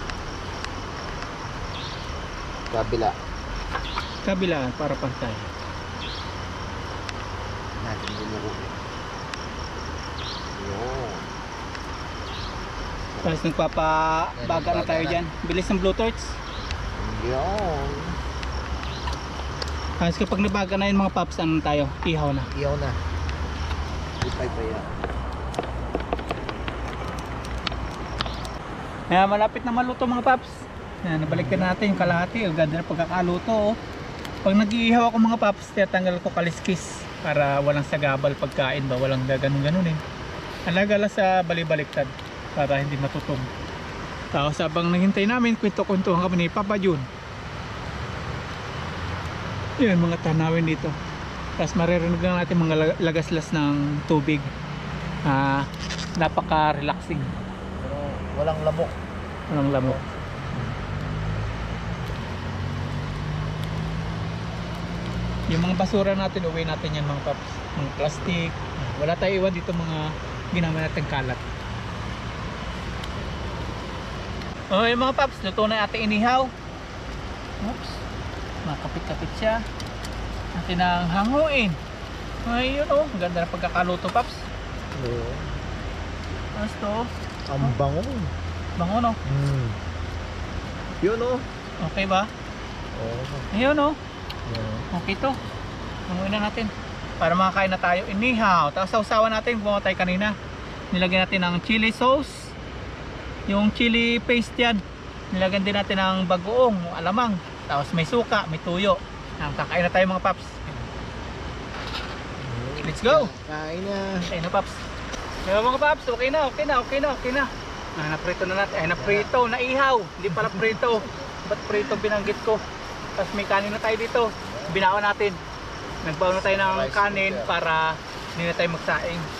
Kabila. Kabila, para pantay. Natin luluko. Yun. Tapos nagpapabaga na tayo dyan. Bilis ng blue torch. Yun. Tapos kapag nabaga na yung mga paps, ano tayo? Ihaw na. Ihaw na. Ipay pa yan. Kaya malapit na maluto mga paps. Yan, nabalikan natin yung kalahati. Ang ganda na pagkakaluto. Oh. Pag nag-iihaw ako mga paps, tinatanggal ko kaliskis para walang sagabal pagkain ba, walang gaganon-ganon eh. Alagala sa balibaliktad para hindi matutong. Tapos habang naghintay namin, kwento-kwentuhan kami ni Papa Jun. Yun, mga tanawin dito. Tapos maririnig lang natin mga lag- lagaslas ng tubig. Ah, napaka-relaxing. Pero walang lamok. Walang lamok. Yung mga basura natin, uwi natin yan mga paps. Mga plastic. Wala tayo iwan dito mga ginamit natin kalat. Oh, yung mga paps, luto na ating inihaw. Oops. Makapit-kapit siya. Natin ang hanguin. Ay, yun oh. Ganda na pagkakaluto, paps. Oo. Tapos to, Ang bango. bango no. Mm. Yun oh. Okay ba? Oo. Ayun oh. Okay to. Hanguin na natin. Para makakain na tayo. Inihaw. Tapos sausawan natin. Gumawa tayo kanina. Nilagyan natin ng chili sauce. Yung chili paste yan. Nilagyan din natin ng bagoong, alamang. Tapos may suka, may tuyo. Ang kakain na tayo mga paps. Let's go! Kain na. Ayun na paps. Ayun mga paps, okay na, okay na, okay na, okay na. Ah, naprito na natin. Ay, naprito, naihaw. Hindi pala prito. Ba't prito binanggit ko? Tapos may kanin na tayo dito. Binaon natin. Nagbaon na tayo ng Rice kanin cooker. para hindi na tayo magsaing